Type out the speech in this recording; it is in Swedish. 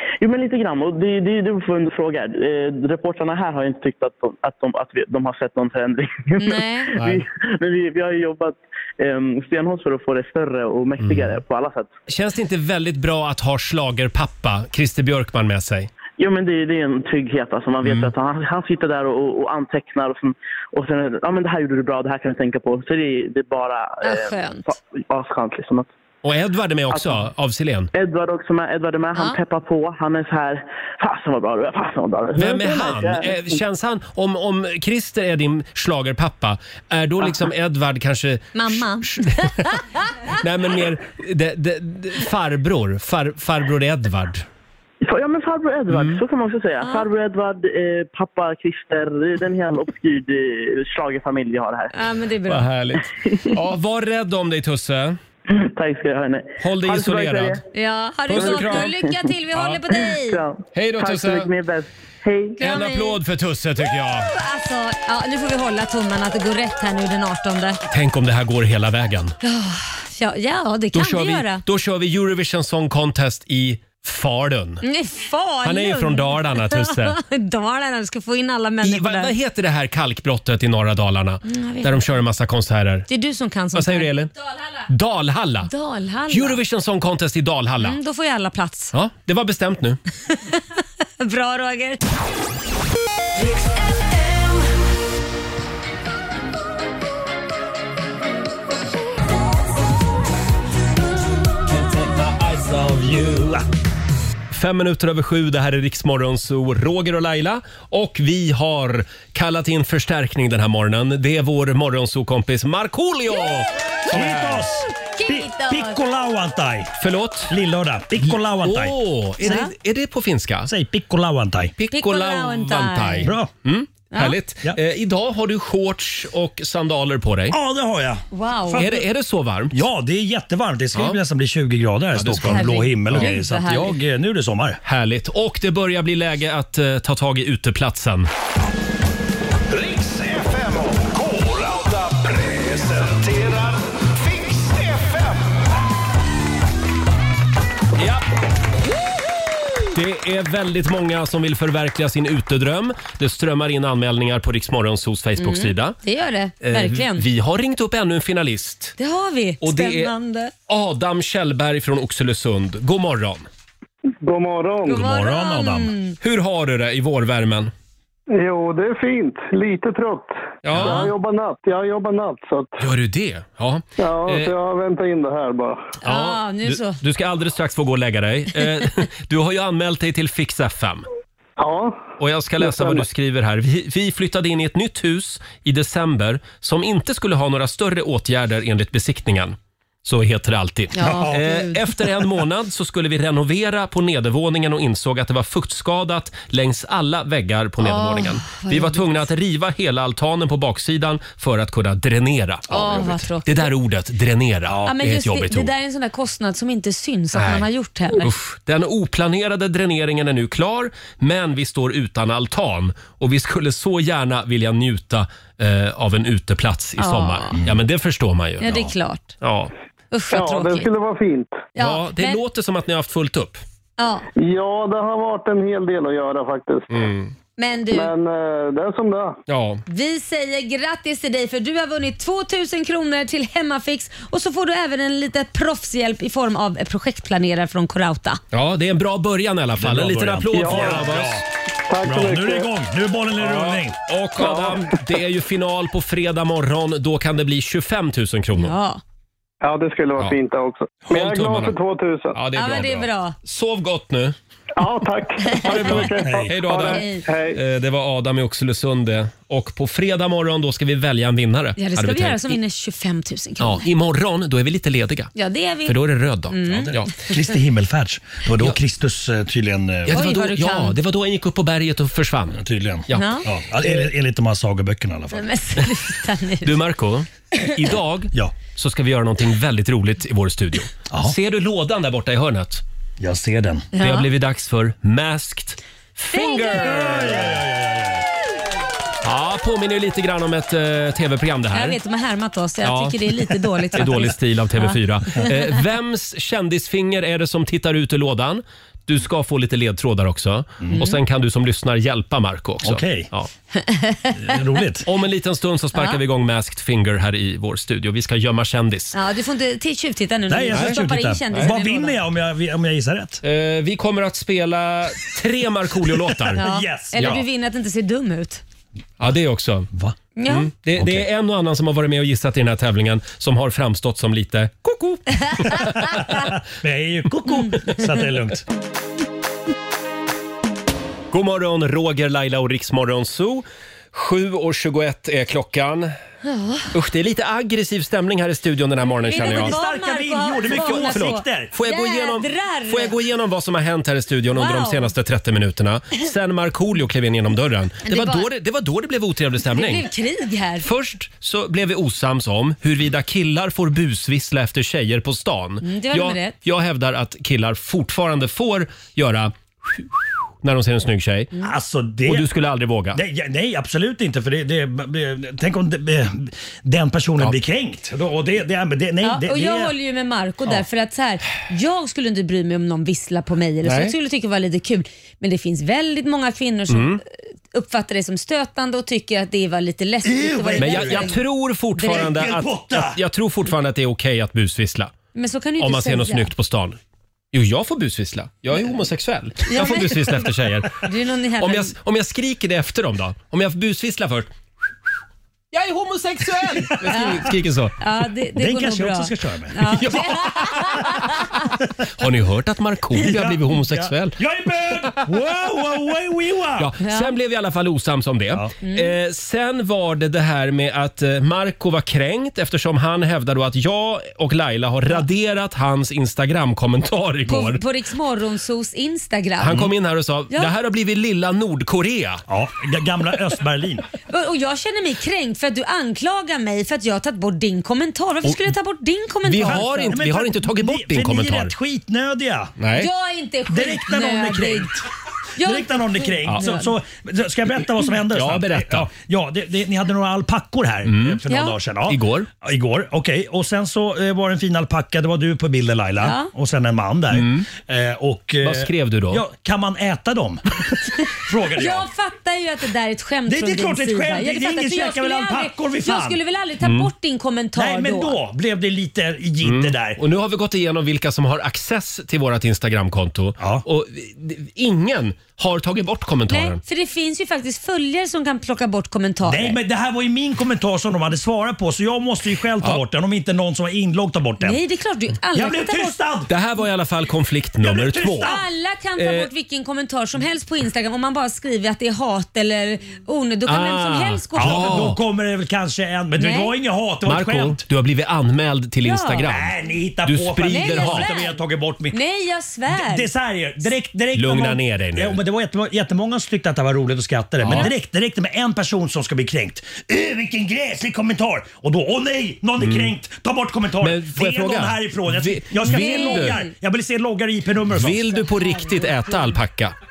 Jo, men lite grann. Och det, det, det är för fråga. Eh, reportrarna här har ju inte tyckt att de, att de, att vi, de har sett någon förändring. Nej. vi, men vi, vi har ju jobbat eh, stenhårt för att få det större och mäktigare Mm. på alla sätt. Känns det inte väldigt bra att ha schlagerpappa Christer Björkman med sig? Jo, men det, det är en trygghet. Alltså, man vet Mm. att han, han sitter där och, och antecknar och sen, och sen ja, men det här gjorde du bra, det här kan du tänka på. Så det, det är bara ehm, Ja, skönt. fa- asskönt. Liksom. Att Och Edvard är med också, Alltså. av Silén. Edvard också med, Edvard är med, han Ja. peppar på. Han är så här, fasen vad bra du är, fasen vad bra du Vem är han? Eh, Känns han, om, om Christer är din schlagerpappa, är då liksom Edvard kanske... Mamma. Nej men mer de, de, de, farbror, Far, farbror Edvard. Fa- Ja men farbror Edvard, Mm. så kan man också säga. Farbror Edvard, eh, pappa Christer, det är en hel obskyr eh, schlagerfamilj vi har här. Ja, men det är Vad bra. härligt. Ja, var rädd om dig Tusse. Tack ska du ha hörni. Håll dig Ha det så bra i isolerad. Sverige. Ja, har du Puss och gott kram. nu. Lycka till, vi håller på dig. Kram. Hej då, Tack så Tusse. mycket, ni är bäst. Hej. En Kram, hej. applåd för Tusse tycker jag. Alltså, ja, nu får vi hålla tummarna att det går rätt här nu den 18. Tänk om det här går hela vägen. Ah, Ja, ja det Då, kan kör, vi vi, göra. då kör vi Eurovision Song Contest i Falun. Nej, Falun. Han är ju från Dalarna Tusse. Dalarna, du ska få in alla I, människor vad, vad där. heter det här kalkbrottet i norra Dalarna? Mm, Där de kör en massa konserter. Det är du som kan sånt Vad säger du här. Elin? Dalhalla. Dalhalla. Eurovision Song Contest i Dalhalla. Mm, då får ju alla plats. Ja, det var bestämt nu. Bra Roger. Fem minuter över sju, det här är Riksmorgon, så Roger och Laila. Och vi har kallat in förstärkning den här morgonen. Det är vår morgonsokompis Markoolio! som är här. Kiitos! Kiitos. Pi- Pikku lauantai. Förlåt? Lillördag. Pikku lauantai. Åh, är, det, är det på finska? Säg pikku lauantai. Pikkolauantai. Bra. Mm, Härligt. Ja. Eh, idag har du shorts och sandaler på dig. Ja, det har jag. Wow. Är det, är det så varmt? Ja, det är jättevarmt. Det ska Ja. ju nästan bli 20 grader här i det ska Stockholm. det. Blå himmel och Herregud, grejer. Så vad att härligt. jag, eh, nu är det sommar. Härligt. Och det börjar bli läge att eh, ta tag i uteplatsen. Riks FM och K-Rauta presenterar Fix FM. Ja. Det är väldigt många som vill förverkliga sin utedröm. Det strömmar in anmälningar på Riksmorgonsos Facebook-sida. Mm, Det gör det, Eh, verkligen. Vi har ringt upp ännu en finalist. det har vi. Och det är- Spännande. Adam Kjellberg från Oxelösund. God morgon. God morgon. God morgon. Morgon Adam. Hur har du det i vårvärmen? Jo, det är fint. Lite trött. Ja. Jag har jobbat natt, jag har jobbat natt så att, Gör du det? Ja. ja, Eh. så jag väntar in det här bara. Ja, nu du, så. du ska alldeles strax få gå och lägga dig. Eh, Du har ju anmält dig till Fix FM. Ja, Och jag ska läsa vad du skriver här. Vi, vi flyttade in i ett nytt hus i december som inte skulle ha några större åtgärder enligt besiktningen. Så heter det alltid. Ja, Eh, efter en månad så skulle vi renovera på nedervåningen och insåg att det var fuktskadat längs alla väggar på nedervåningen. Ah, vad vi var jobbigt. tvungna att riva hela altanen på baksidan för att kunna dränera. Åh, Ah, vad tråkigt. Det där ordet, dränera, Ja, men är just ett jobbigt det, det ord. där är en sån där kostnad som inte syns att Nej. man har gjort heller. Usch. Den oplanerade dräneringen är nu klar, men vi står utan altan och vi skulle så gärna vilja njuta eh, av en uteplats i sommar. Ja, men det förstår man ju. Ja, det är klart. Ja. Usch vad ja det tråkigt. skulle vara fint. Ja, det men- låter som att ni har haft fullt upp. ja, Ja, det har varit en hel del att göra faktiskt. men du, Men eh, det är som det är. Mm. Ja. vi säger grattis till dig för du har vunnit 2000 kronor till Hemmafix och så får du även en liten proffshjälp i form av en projektplanerare från Corauta. ja, det är en bra början i alla fall. Det är En en bra liten början. applåd Ja. för er av oss. Tack Bra, så nu är det mycket. igång. Nu är bollen i rullning. Och Adam, det är ju final på fredag morgon. Då kan det bli 25 000 kronor. Ja, Ja, Ja, det skulle vara Ja. fint det också. Men jag är Håll glad för tummarna. 2000. det är, ja bra, men det är bra. Sov gott nu. Ja, tack. Ha det bra. Hej. Hej då Adam. Hej. Hej. Eh, Det var Adam i Oxelösund det. och på fredag morgon då ska vi välja en vinnare. Ja, det hade ska vi tänkt. göra som vinner 25 000 Ja, kronor. imorgon då är vi lite lediga. Ja, det är vi. Mm. För då är det röd dag. Ja. Kristi himmelfärds. Det var då Kristus eh, tydligen... eh, Ja, det var Oj, då, vad du ja, kan. det var då han gick upp på berget och försvann. Tydligen. Ja. Ja, enligt, enligt de här sagoböckerna i alla fall. Men sluta nu. Du Marco, idag Ja. så ska vi göra någonting väldigt roligt i vår studio. Ja. Ser du lådan där borta i hörnet? Jag ser den. Det Ja. har blivit dags för Masked Finger! Ja, påminner ju lite grann om ett eh, tv-program det här. Jag vet, de har härmat oss. Jag Ja. tycker det är lite dåligt Det är faktiskt. Eh, dålig stil av TV4. Eh, vems kändisfinger är det som tittar ut ur lådan? Du ska få lite ledtrådar också. Och sen kan du som lyssnar hjälpa Marco också. Okej. Ja. Roligt. Om en liten stund så sparkar Ja. vi igång Masked Finger här i vår studio. Vi ska gömma kändis. Ja, du får inte t- tjuvtitta nu när Nej, jag du ska stoppar in tjuvtitta. kändisen Vad i lådan. vinner jag om jag, om jag gissar rätt? Eh, vi kommer att spela tre Markoolio-låtar. ja. Ja. Yes. Eller Ja. du vinner att inte se dum ut. det också. Mm. Va? Ja. Det, det är en och annan som har varit med och gissat i den här tävlingen som har framstått som lite koko. Men jag är ju koko, så att det är lugnt. God morgon, Roger, Laila och Riksmorgon Zoo. 7.21 är klockan. Usch, det är lite aggressiv stämning här i studion den här morgonen Vill känner inte jag. vara Starka Marco viljor, det är mycket Hansson. åsikter. Får jag, gå igenom, Jädrar! får jag gå igenom vad som har hänt här i studion under de Wow. senaste 30 minuterna sen Markoolio klev in genom dörren? Det Det var, var- då det, det var då det blev otrevlig Det stämning. blev krig här. Först så blev vi osams om huruvida killar får busvissla efter tjejer på stan. Mm, det var nummer jag, ett. jag hävdar att killar fortfarande får göra när de ser en snygg tjej. Alltså det... Och du skulle aldrig våga. Nej, ja, nej, absolut inte. För det, det, det, tänk om det, den personen blir kränkt. Då- Och det, det, det, nej, Ja, det, och jag det, håller ju med Marco där för att så här, jag skulle inte bry mig om någon visslar på mig eller så. Nej. Jag skulle tycka det var lite kul. Men det finns väldigt många kvinnor som Mm. eh, uppfattar det som stötande och tycker att det var lite läskigt. Ew, och var vad Men lite jag, jag läskigt. tror fortfarande Dräggen att, borta! jag, jag tror fortfarande att det är okej att busvissla Men så kan du ju om inte man ser något säga. snyggt på stan. Jo, jag får busvissla. Jag är homosexuell. Jag får men- busvissla efter tjejer. Det är någon i Om här- jag, om jag skriker det efter dem då? Om jag busvisslar först? Jag är homosexuell! Jag skriker, skriker så. Ja, det, det den går nog kanske jag bra. också ska köra med. Har ni hört att Markoolio har blivit homosexuell? Ja. Jag är bög! Wow, wow, wow, wow. Ja, sen blev vi i alla fall osams om det. Mm. Eh, sen var det det här med att eh, Marco var kränkt eftersom han hävdade då att jag och Laila har raderat hans Instagram-kommentar igår. På, på Rix Morgonzos Instagram. Han kom in här och sa Ja. det här har blivit lilla Nordkorea. Ja, g- gamla Östberlin. Och- Och jag känner mig kränkt för att du anklagar mig för att jag har tagit bort din kommentar. Varför skulle jag ta bort din kommentar? vi har för? inte- Men vi har för- inte tagit bort ni- din för Ni kommentar. är rätt skitnödiga. Nej. Jag är inte Direkt när någon är skitnödig. kränkt. Jag- Direkt när någon är kränkt. Så, så, så- ska jag berätta vad som hände? Ja, snabbt? berätta. Mm. Ja, ja, det, det, ni hade några alpackor här eh, för några Ja. dagar sedan. Ja. Igår. Ja, igår, okej. Och sen så eh, var det en fin alpacka. Det var du på bilden Laila. Ja. Och sen en man där. Eh, och, eh, Mm. Vad skrev du då? Ja, kan man äta dem? Frågade jag. Jag fattar ju att det där är ett skämt Det- det är från din klart det är ett sida. skämt. Ja, Det är fattar, ingen för jag käkar väl skulle aldrig- alpackor, för Jag fan. Mm. skulle väl aldrig ta bort din kommentar Nej, men då blev det lite jitter där. Mm. Och nu har vi gått igenom vilka som har access till vårt Instagramkonto. Ja. Och d- ingen har tagit bort kommentaren. Nej, för det finns ju faktiskt följare som kan plocka bort kommentarer. Nej, men det här var ju min kommentar som de hade svarat på så jag måste ju själv ta bort den om inte någon som var inlogg tar bort den. Nej, det är klart du alla jag kan blev ta bort. tystad! Det här var i alla fall konflikt nummer blev två. Eh. tystad. Alla kan ta bort vilken kommentar som helst på Instagram om man bara skriver att det är hat eller onödigt. Då kan Ah. vem som helst gå Ja. på. Ja, men då kommer det väl kanske en... Men det Nej. var inget hat, det var ett Marco, skämt. du har blivit anmäld till Ja. Instagram. Nej, ni hittar Du på. för sprider att Nej, jag hat. inte vill ha tagit bort min... Nej, jag svär. Det är så här ju, direkt, direkt Lugna när någon- ner dig nu. Ja, men det var jättemånga, jättemånga som tyckte att det var roligt och skrattade. Ja. Men direkt, direkt med en person som ska bli kränkt. Äh, vilken gräslig kommentar! Och då, åh nej, någon är kränkt. Ta bort kommentaren. Mm. Men får jag det är fråga? någon härifrån. Jag, Vi- jag ska vill se du? loggar. Jag vill se loggar i IP-nummer och sånt. Vill du på riktigt äta alpacka?